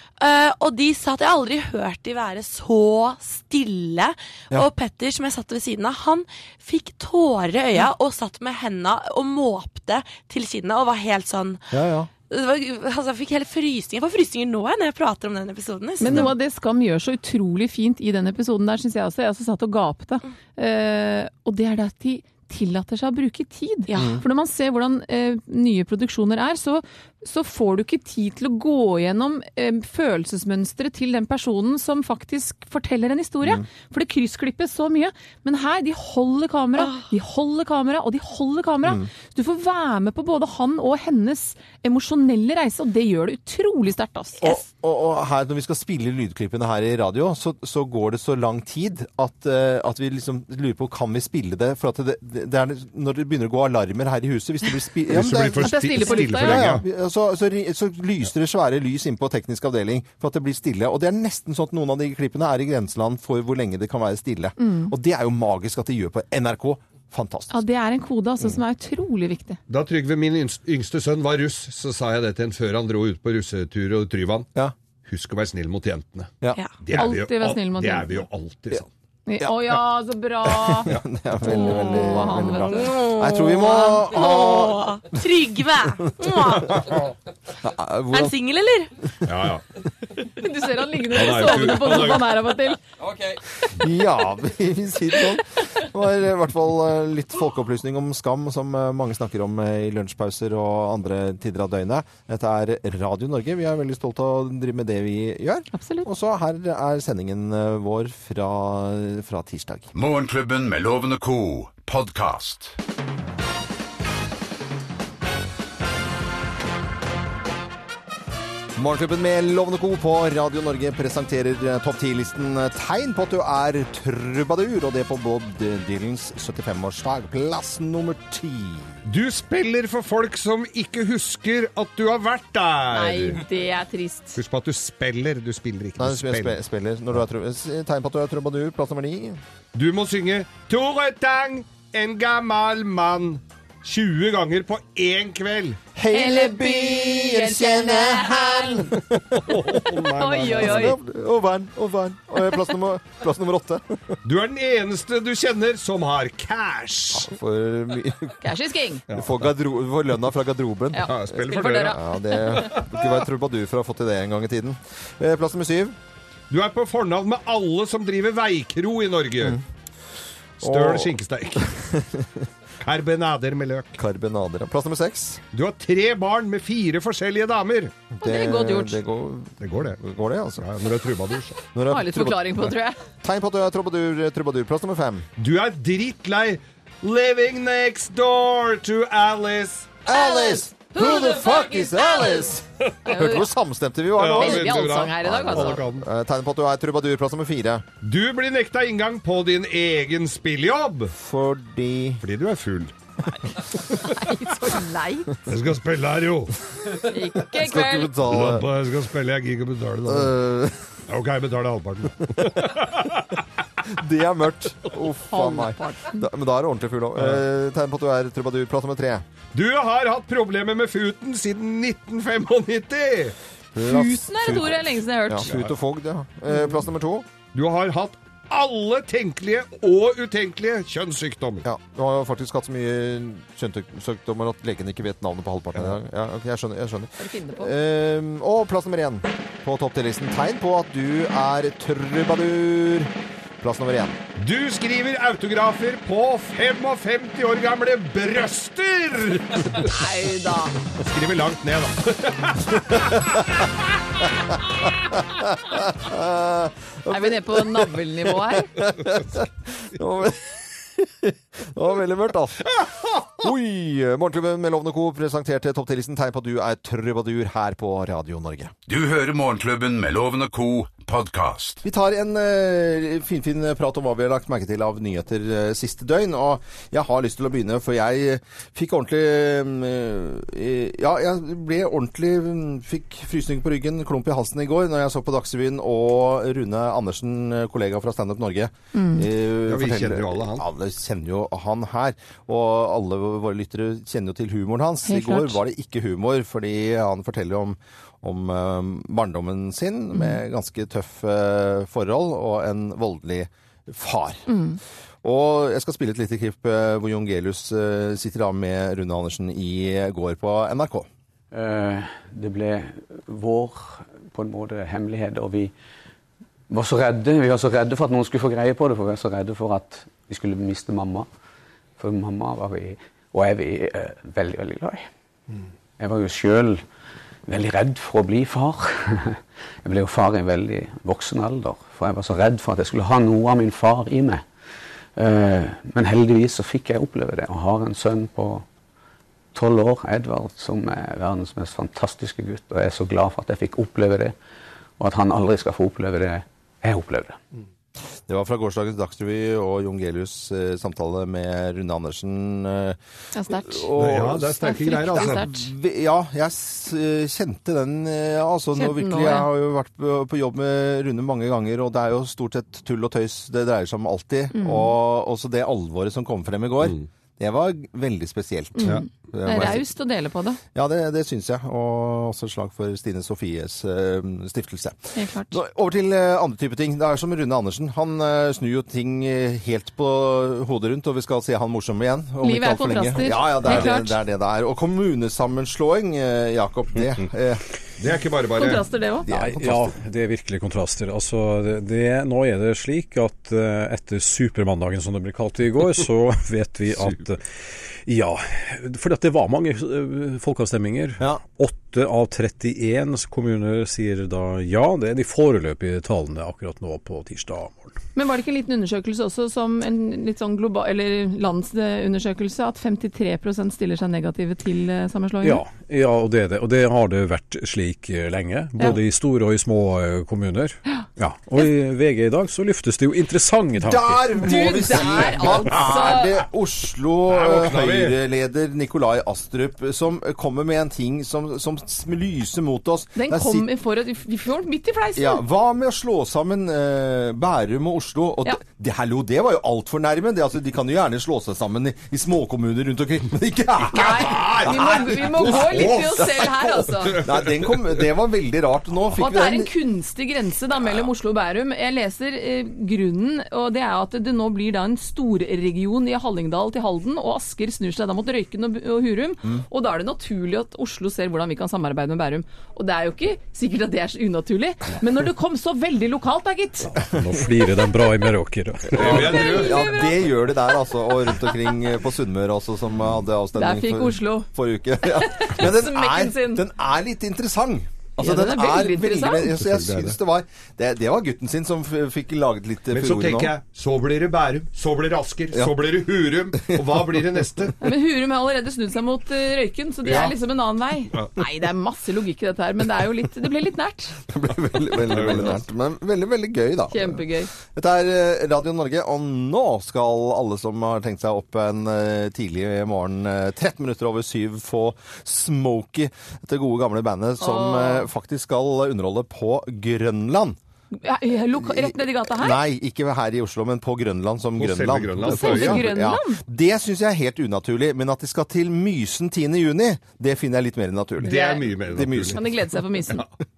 eh, og de sa at jeg aldri hørt de være så stille. Ja. Og Petter, som jeg satt ved siden av, han fikk tårer i øya og satt med henda og måpte til kinnet og var helt sånn Ja, ja. det var, altså, Jeg fikk hele frysninger. Jeg får frysninger nå jeg, når jeg prater om den episoden. Jeg synes Men den- noe av det Skam gjør så utrolig fint i den episoden der, syns jeg også. Jeg også satt og gapte. Eh, og det er det at de tillater seg å bruke tid. Ja. Mm. For når man ser hvordan eh, nye produksjoner er, så, så får du ikke tid til å gå gjennom uh, følelsesmønsteret til den personen som faktisk forteller en historie. For det kryssklippes så mye. Men her, de holder kamera, de holder kamera, og de holder kamera. Så du får være med på både han og hennes emosjonelle reise, og det gjør det utrolig sterkt. ass. Og, og, og her, når vi skal spille lydklippene her i radio, så, så går det så lang tid at, eh, at vi liksom lurer på kan vi spille det. For at det, det, det er når det begynner å gå alarmer her i huset hvis det blir spi ja, Hvis men du det- blir for At det er sti- stille på lufta, for ja. lenge. Ja, ja. Så, så, ri- så lyser det svære lys inne på teknisk avdeling for at det blir stille. Og det er nesten sånn at noen av de klippene er i grenseland for hvor lenge det kan være stille. Og det er jo magisk at de gjør på NRK. Fantastisk. Mm. Ja, det er en kode altså, som er utrolig viktig. Da Trygve, min yngst- yngste sønn, var russ, så sa jeg det til han før han dro ut på russetur og Tryvann. Ja. Husk å være snill mot jentene. Ja. ja. Det er, vi jo, Alltid være snill mot det er jentene. vi jo alltid sånn. Å ja. så bra! Det er veldig, veldig, Åh, han, veldig bra. vet Jeg tror vi må ha Åh, Trygve! Åh, Er han hvordan, singel, eller? Ja, ja. du. Du ser han liggende Han er jo og sovende ikke- på han er jo- sofaen her av og til. Ja, vi vi sier det sånn. Det var i hvert fall eh, litt folkeopplysning om skam, som eh, mange snakker om eh, i lunsjpauser og andre tider av døgnet. Dette er Radio Norge. Vi er veldig stolte av å drive med det vi gjør. Absolutt. Og så her er sendingen eh, vår fra, fra tirsdag. Morgenklubben med Loven og co. podkast. Morgenklubben med Lovende Co på Radio Norge presenterer eh, topp 10-listen eh, tegn på at du er trubadur, og det på Bob Dylans 75-årsdag. Plass nummer ti. Du spiller for folk som ikke husker at du har vært der. Nei, det er trist. Husk på at du spiller, du spiller ikke. Nei, Du sp sp spiller. spiller. Når du er tru s- tegn på at du er trubadur, plass nummer ni. Du må synge Tore Tang, en gammel mann. 20 ganger på én kveld. Hele byen kjenner han. Oi, oi, oi. Og vann, og vann. Og, eh, Plass nummer, plass nummer åtte. Du er den eneste du kjenner som har cash. For, mye- Cash is king. eh, du får, gardero du får lønna fra garderoben. Ja, Ja, spill for døra. Ja, det burde være trubadur for å ha fått til det en gang i tiden. Eh, Plass nummer syv. Du er på fornavn med alle som driver veikro i Norge. Støl Åh. skinkesteik. Karbenader med løk. Karbonader. Plass nummer seks. Du har tre barn med fire forskjellige damer. det er godt gjort. Det går, Det går, det. går det, altså. Ja, når du er trubadur, så. Når det er Har litt trubad- forklaring på, tror jeg. Tegn på at du er trubadur, trubadur. Plass nummer fem. Du er drittlei Living next door to Alice. Alice! Who the fuck is Alice? Hørte hvor samstemte vi var nå. veldig veldig bra. allsang her i dag, altså. Alle kan. Eh, Tegn på at du er trubadur. Plass nummer fire. Du blir nekta inngang på din egen spillejobb Fordi fordi du er full. Så leit. Jeg skal spille her, jo. Ikke Skal ikke kveld. betale Jeg skal spille, jeg gidder ikke betale det. Eh, OK, jeg betaler halvparten. Det er mørkt. Uff a meg. Da, men da er du ordentlig full òg. tegn på at du er trubadur. Plass nummer tre. Du har hatt problemer med futen siden 1995. Plass- Tusen er et ord jeg lenge siden jeg har Ja, hørt. fut og fogd, ja. Eh, Plass nummer to. Du har hatt alle tenkelige og utenkelige kjønnssykdommer. Ja, Du har jo faktisk hatt så mye kjønnssykdommer at legen ikke vet navnet på halvparten. Ja. Ja, ok, jeg skjønner. Jeg skjønner. Hva finner du på? Ehm, og plass nummer én på topp 10-listen. Tegn på at du er trubadur. Plass nummer én. Du skriver autografer på 55 år gamle brøster! Nei da. Skriver langt ned, da. Eh, Er vi nede på navlenivå her? Det var ve- Det var veldig mørkt, altså. Oi! Morgenklubben med Lovende Co. presenterte topp 10-listen. Tegn på at du er trubadur her på Radio Norge. Du hører Morgenklubben med Loven og Co. podkast. Vi tar en eh, finfin prat om hva vi har lagt merke til av nyheter eh, siste døgn. Og jeg har lyst til å begynne, for jeg fikk ordentlig eh, Ja, jeg ble ordentlig mm, Fikk frysning på ryggen, klump i halsen i går når jeg så på Dagsrevyen og Rune Andersen, eh, kollega fra Standup Norge. eh, Mm. Ja, vi forteller- kjenner jo alle han. Ja, alle kjenner jo han her. Og alle våre lyttere kjenner jo til humoren hans. Helt I går klart. var det ikke humor, fordi han forteller om, om eh, barndommen sin Mm. med ganske tøffe eh, forhold og en voldelig far. Mm. Og jeg skal spille et lite klipp eh, hvor Jon Gelius eh, sitter av med Rune Andersen i går på NRK. Eh, Det ble vår på en måte hemmelighet, og vi var så redde. Vi var så redde for at noen skulle få greie på det, for vi var så redde for at vi skulle miste mamma. For mamma var vi, og er vi, eh, veldig, veldig glad i. Jeg var jo sjøl veldig redd for å bli far. Jeg ble jo far i en veldig voksen alder, for jeg var så redd for at jeg skulle ha noe av min far i meg. Eh, Men heldigvis så fikk jeg oppleve det, og har en sønn på tolv år, Edvard, som er verdens mest fantastiske gutt. Og jeg er så glad for at jeg fikk oppleve det, og at han aldri skal få oppleve det jeg opplevde. Det var fra gårsdagens Dagsrevy og Jon Gelius' eh, samtale med Rune Andersen. eh, Det er sterkt. og Ja, det er sterke greier, Det er altså. sterkt. Ve- Ja, jeg s- eh, kjente den eh, altså, nå Kjente den virkelig, nå, ja. Jeg har jo vært på, på jobb med Rune mange ganger, og det er jo stort sett tull og tøys det dreier seg om alltid. Mm. Og også det alvoret som kom frem i går. Mm. Det var g- veldig spesielt. Ja, Mm. Det det, er må jeg si. raust å dele på det. ja, det, det syns jeg. Og også slag for Stine Sofies eh, stiftelse. Helt klart. Nå, over til eh, andre type ting. Det er som Rune Andersen. Han eh, snur jo ting eh, helt på hodet rundt, og vi skal se han morsom igjen. om Livet ikke er alt for lenge. kontraster. Ja, ja, det er Helt det klart. det er det det er. Og kommunesammenslåing, eh, Jakob, det eh, Det er ikke bare bare. Kontraster, det òg. det er Nei, kontraster. ja, det er virkelig kontraster. Altså, det, det, nå er det slik at eh, etter supermandagen, som det ble kalt i går, så vet vi at eh, Ja. For det var mange eh, folkeavstemninger. Ja. 8 av 31 kommuner sier da ja. Det er de foreløpige tallene akkurat nå på tirsdag morgen. Men var det ikke en liten undersøkelse også, som en litt sånn global, eller landsundersøkelse, at 53 stiller seg negative til eh, Mhm. Ja, sammenslåingen? ja og, det er det. og det har det vært slik eh, lenge. Både i store og i små eh, kommuner. Ja. Og i VG i dag så luftes det jo interessante tanker. Der må Du, vi si der, at altså. er det Oslo Der våkna vi. Høyre-leder Nikolai Astrup som kommer med en ting som, som lyser mot oss. Den Der kom sit- i forhånd, vi får den midt i fleisen! ja, Hva med å slå sammen eh, Bærum og Oslo? Og Ja. det, det, hallo, det var jo altfor nærme. Det, altså, de kan jo gjerne slå seg sammen i, i småkommuner rundt omkring, men ikke Nei, her! vi må, vi må gå litt i oss selv her, altså. Nei, den kom, det var veldig rart. Nå Og fikk at det vi er den en kunstig grense da mellom Oslo og Bærum. Jeg leser eh, grunnen, og det er at det nå blir da en storregion i Hallingdal til Halden, og Asker snur seg da mot Røyken og, og Hurum. Mm. Og da er det naturlig at Oslo ser hvordan vi kan samarbeide med Bærum. Og det er jo ikke sikkert at det er så unaturlig, men når det kom så veldig lokalt da, gitt. Nå flirer de bra i Meråker. Det vil jeg tro. Ja, det gjør det der, altså. Og rundt omkring eh, på Sunnmøre også, som hadde avstemning Der fikk for- Oslo. forrige uke. Ja. Men den Smekken er, sin. den er litt interessant. Altså, Ja, den er veldig interessant. jeg, jeg syns det var det, det var gutten sin som f fikk laget litt eh, Men så furore nå. tenker jeg, så blir det Bærum, så blir det Asker, så blir det Hurum, og hva blir det neste? Men Hurum har allerede snudd seg mot eh, Røyken, så de Ja. er liksom en annen vei. Nei, det er masse logikk i dette her, men det, er jo litt, det ble litt nært. Det ble veldig, veldig, veldig nært. Men veldig, veldig gøy, da. Kjempegøy. Dette er eh, Radio Norge, og nå skal alle som har tenkt seg opp en eh, tidlig morgen, eh, 13 minutter over syv, få Smokie, dette gode gamle bandet som Åh. eh, faktisk skal underholde på Grønland. Ja, ja, loka- Rett nedi gata her? Nei, ikke her i Oslo, men på Grønland som På selve Grønland. Grønland, På på øya. selve Grønland? Det syns jeg er helt unaturlig, men at de skal til Mysen 10. juni, det finner jeg litt mer naturlig. Det er mye mer Det er mye naturlig. Kan de glede seg for missen?